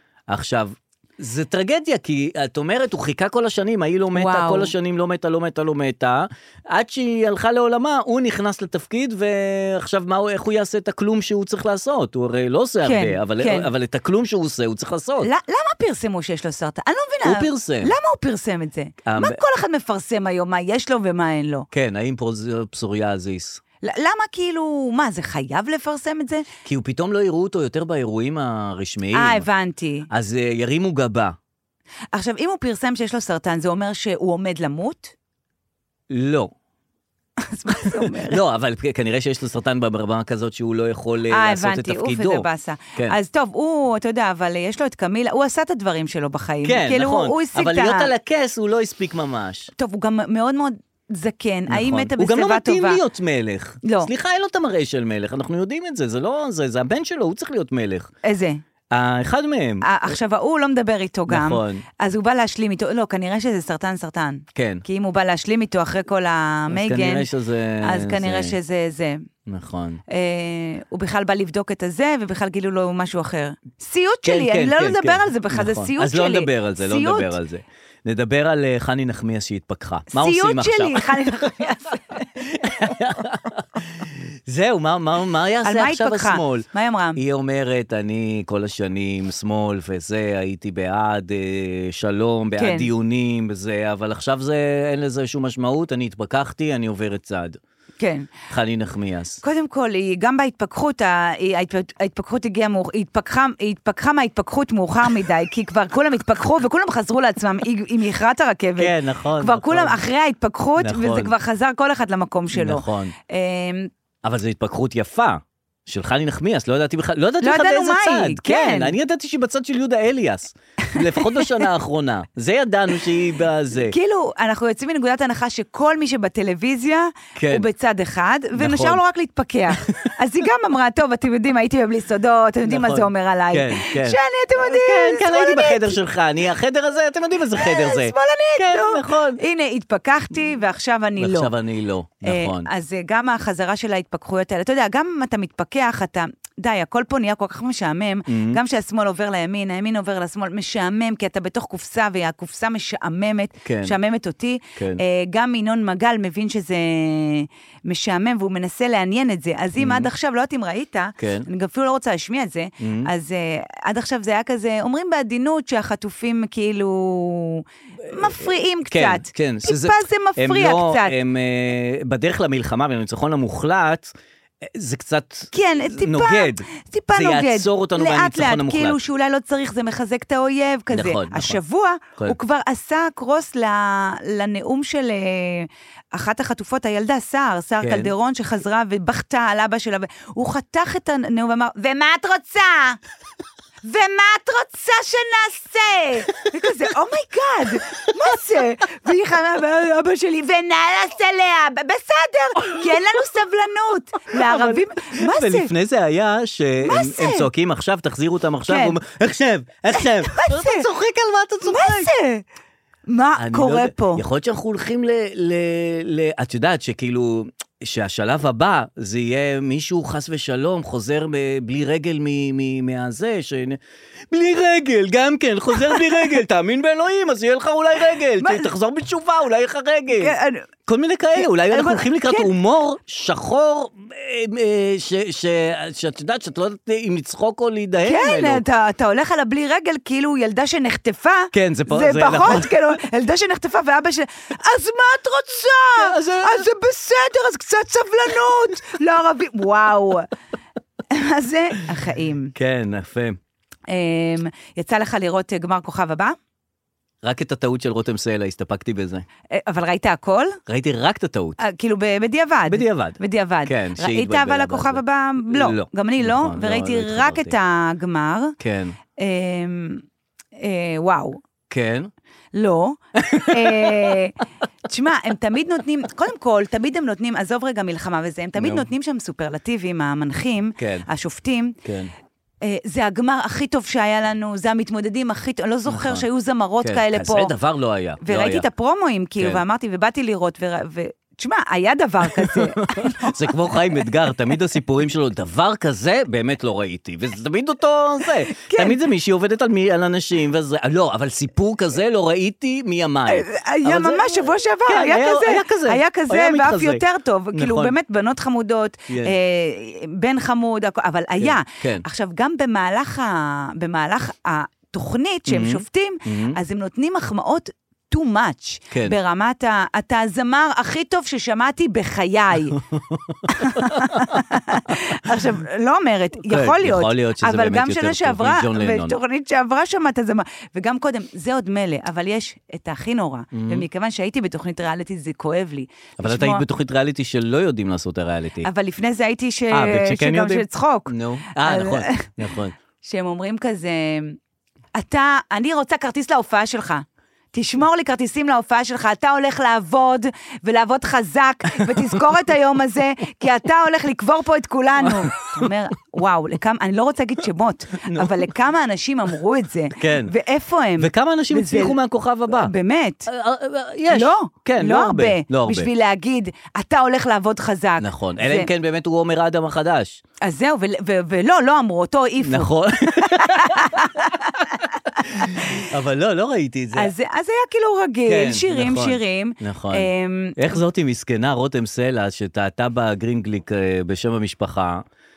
עכשיו, זה טרגדיה, כי את אומרת, הוא חיכה כל השנים, ההיא לא מתה, וואו. כל השנים לא מתה, לא מתה, לא מתה. עד שהיא הלכה לעולמה, הוא נכנס לתפקיד, ועכשיו מה, הוא- איך הוא יעשה את הכלום שהוא צריך לעשות? הוא הרי לא עושה כן, הרבה, אבל, כן. אבל את הכלום שהוא עושה, הוא צריך לעשות. ל- למה פרסמו שיש לו סרטן? אני לא הוא מבינה. פרסם. למה הוא פרסם את זה? כן. אה, מה ב- כל אחד מפרסם היום, מה יש לו ומה אין לו? כן, האם פרוז- פסוריאזיס. ל- למה כאילו, מה, זה חייב לפרסם את זה? כי הוא פתאום לא יראו אותו יותר באירועים הרשמיים. אה, הבנתי. אז אה, ירימו גבה. עכשיו, אם הוא פרסם שיש לו סרטן, זה אומר שהוא עומד למות? לא. אז מה זה אומר? לא, אבל כנראה שיש לו סרטן ברמה כזאת שהוא לא יכול אה, אה, לעשות את הבנתי, תפקידו. אוף איזה באסה. כן. אז טוב, הוא, אתה יודע, אבל יש לו את קמילה, הוא עשה את הדברים שלו בחיים. כן, כאילו, נכון. הוא השיג אבל את ה- להיות על הכס הוא לא הספיק ממש. טוב, הוא גם מאוד מאוד זקן, האם נכון. מתה הוא גם לא בשיבה מתאים טובה? להיות מלך. לא. סליחה, אין לו את המראה של מלך, אנחנו יודעים את זה, זה לא זה, זה הבן שלו, הוא צריך להיות מלך. איזה? האחד מהם, אה, עכשיו, ההוא לא מדבר איתו גם. נכון. אז הוא בא להשלים איתו, לא, כנראה שזה סרטן סרטן. כן. כי אם הוא בא להשלים איתו אחרי כל המייגן, כנראה שזה- אז כנראה זה- שזה זה. נכון. אה, הוא בכלל בא לבדוק את הזה, ובכלל גילו לו משהו אחר. סיוט שלי, כן, כן, אני לא כן, לדבר כן. על זה בכלל, זה נכון. סיוט שלי. אז לא נדבר על זה, לא סיוט. נדבר על זה. נדבר על אה, חני נחמיאס שהתפכחה. מה סיוט עושים עכשיו? שלי, חני נחמיאס. זהו, מה, מה, מה על מה יעשה עכשיו התפכחה? השמאל? מה היא אמרה? היא אומרת, אני כל השנים שמאל וזה, הייתי בעד אה, שלום, בעד כן. דיונים וזה, אבל עכשיו זה, אין לזה שום משמעות, אני התפכחתי, אני עוברת צד. כן. חני נחמיאס. קודם כל, היא גם בהתפכחות, ה- היא- ההתפ- ההתפכחות הגיעה, מאוח- היא התפכחה- היא התפכחה מההתפכחות מאוחר מדי, כי כבר כולם התפכחו וכולם חזרו לעצמם, היא היא מכרה את הרכבת. כן, נכון, כבר נכון. כולם אחרי ההתפכחות, נכון. וזה כבר חזר כל אחד למקום שלו. נכון. אמ, אבל זו התפכחות יפה. של חני נחמיאס, לא ידעתי בכלל, לא ידעתי לא בכלל ידענו באיזה מה צד. היא, כן. אני ידעתי שהיא בצד של יהודה אליאס, לפחות בשנה האחרונה. זה ידענו שהיא בזה. כאילו, אנחנו יוצאים מנקודת הנחה שכל מי שבטלוויזיה, כן. הוא בצד אחד, ונשאר נכון. לו רק להתפכח. אז היא גם אמרה, טוב, אתם יודעים, הייתי בבלי סודות, אתם יודעים מה נכון. זה אומר עליי. כן, כן. שאני, אתם כן, יודעים, כן, הייתי שמאלנית. בחדר שלך, אני, החדר הזה, אתם יודעים איזה חדר זה. שמאלנית, כן, נו. נכון. הנה, התפכחתי, ועכשיו אני לא. ועכשיו אני לא, אה, נכון. אז אה, גם החזרה של ההתפכחויות האלה, אתה יודע, גם אם אתה מתפכח, אתה... די, הכל פה נהיה כל כך משעמם, גם שהשמאל עובר לימין, הימין עובר לשמאל, משעמם, כי אתה בתוך קופסה, והקופסה משעממת, כן. משעממת אותי. כן. אה, גם ינון מגל מבין שזה משעמם, והוא מנסה לעניין את זה. אז אם עד עכשיו, לא יודעת אם ראית, כן. אני גם אפילו לא רוצה להשמיע את זה, אז אה, עד עכשיו זה היה כזה, אומרים בעדינות שהחטופים כאילו מפריעים כן, קצת. כן. טיפה שזה- זה מפריע הם לא, קצת. הם אה, בדרך למלחמה ולניצחון המוחלט, אה, זה קצת כן, טיפה, נוגד. טיפה זה נוגד. יעצור אותנו לאט מהניצחון לאט, המוחלט. כאילו שאולי לא צריך, זה מחזק את האויב כזה. נכון, נכון. השבוע כן. הוא כבר עשה קרוס ל- לנאום של אה, אחת החטופות, הילדה סער, סער כן. קלדרון, שחזרה ובכתה על אבא שלה, והוא חתך את הנאום ואמר, ומה את רוצה? ומה את רוצה שנעשה? וכזה, אומייגאד, מה זה? והיא חנה, אבא שלי, ונאלס עליה, "ב- בסדר, כי אין לנו סבלנות. לערבים, מה זה? ולפני זה היה שהם מה זה? הם צועקים עכשיו, תחזירו אותם עכשיו, כן. והוא אומר, עכשיו, עכשיו. מה זה? אתה צוחק על מה אתה צוחק? מה זה? מה אני לא קורה יודע, פה? יכול להיות שאנחנו הולכים ל... ל, ל את יודעת שכאילו, שהשלב הבא זה יהיה מישהו חס ושלום חוזר מ- בלי רגל מ, מ, מהזה, ש... בלי רגל, גם כן, חוזר בלי רגל, תאמין באלוהים, אז יהיה לך אולי רגל, מה- ת- תחזור בתשובה, אולי יהיה לך רגל. כן, אני- כל מיני כאלה, אולי אני אנחנו אומר, הולכים לקראת כן. הומור שחור, אה, אה, ש- ש- שאת יודעת שאת לא יודעת אם לצחוק או להידהר ממנו. כן, אתה, אתה הולך על הבלי רגל כאילו ילדה שנחטפה. כן, זה פ- זה, זה נכון. פחות, כאילו, ילדה שנחטפה ואבא שלה, אז מה את רוצה? אז אז, זה- זה בסדר, אז קצת סבלנות. לערבים, וואו. אז זה החיים. כן, יפה. אמ, יצא לך לראות אה, גמר כוכב הבא? רק את הטעות של רותם סלע, הסתפקתי בזה. אה, אבל ראית הכל? ראיתי רק את הטעות. אה, כאילו ב- בדיעבד. בדיעבד. בדיעבד. כן, שהיא ראית התבלבלה אבל הכוכב בזה. הבא? לא. לא. גם אני לא, נכון, לא, וראיתי לא רק התחברתי. את הגמר. כן. אמ, אה, וואו. כן. לא. אה, תשמע, הם תמיד נותנים, קודם כל, תמיד הם נותנים, עזוב רגע מלחמה וזה, הם תמיד נו. נותנים שם סופרלטיבים, המנחים, כן. השופטים. כן. אה, זה הגמר הכי טוב שהיה לנו, זה המתמודדים הכי טוב, אני לא זוכר נכון. שהיו זמרות כן. כאלה פה. כזה דבר לא היה. לא וראיתי היה. את הפרומואים, כאילו, כן. ואמרתי, ובאתי לראות, ו... ו- תשמע, היה דבר כזה. זה כמו חיים אתגר, תמיד הסיפורים שלו, דבר כזה באמת לא ראיתי. וזה תמיד אותו זה. כן. תמיד זה מישהי עובדת על מי- על אנשים, וזה... לא, אבל סיפור כזה לא ראיתי מימיי. אה, היה אבל זה- ממש שבוע שעבר, כן, היה היה- כזה, היה כזה. היה כזה, היה ואף מתחזה. יותר טוב, כאילו נכון. באמת בנות חמודות, כן. אה, בן חמוד, הכ- אבל היה. כן. עכשיו, גם במהלך ה- במהלך התוכנית שהם מהמם, שופטים, מהמם. אז הם נותנים מחמאות. too much, Mm-hmm. כן. ברמת ה... אתה הזמר הכי טוב ששמעתי בחיי. עכשיו, לא אומרת, יכול להיות, כן, יכול להיות שזה אבל באמת גם יותר שנה טוב שעברה, מג'ון לנון. ותוכנית שעברה שמעת זמר, וגם קודם, זה עוד מילא, אבל יש את הכי נורא, ומכיוון שהייתי בתוכנית ריאליטי, זה כואב לי. Mm-hmm. אבל את לשמוע- היית בתוכנית ריאליטי שלא יודעים לעשות את הריאליטי. אבל לפני זה הייתי ש... אה, וכשכן שגם יודעים? של צחוק, נו. אה, אז- נכון, נכון. שהם אומרים כזה, אתה, אני רוצה כרטיס להופעה שלך. תשמור לי כרטיסים להופעה שלך, אתה הולך לעבוד, ולעבוד חזק, ותזכור את היום הזה, כי אתה הולך לקבור פה את כולנו. אתה אומר, וואו, לכמה, אני לא רוצה להגיד שמות, אבל לכמה אנשים אמרו את זה, כן. ואיפה הם? וכמה אנשים וזה- הצליחו מהכוכב הבא? באמת. אה, אה, אה, יש. לא, כן, לא הרבה. לא הרבה. בשביל להגיד, אתה הולך לעבוד חזק. נכון, אלא זה- אם כן באמת הוא עומר אדם החדש. אז זהו, ול- ו- ולא, לא אמרו, אותו העיפו. נכון. אבל לא, לא ראיתי את זה. אז, אז היה כאילו רגיל, כן, שירים, נכון, שירים. נכון. אמ, איך זאתי מסכנה, רותם סלע, שטעתה בגרינגליק אה, בשם המשפחה,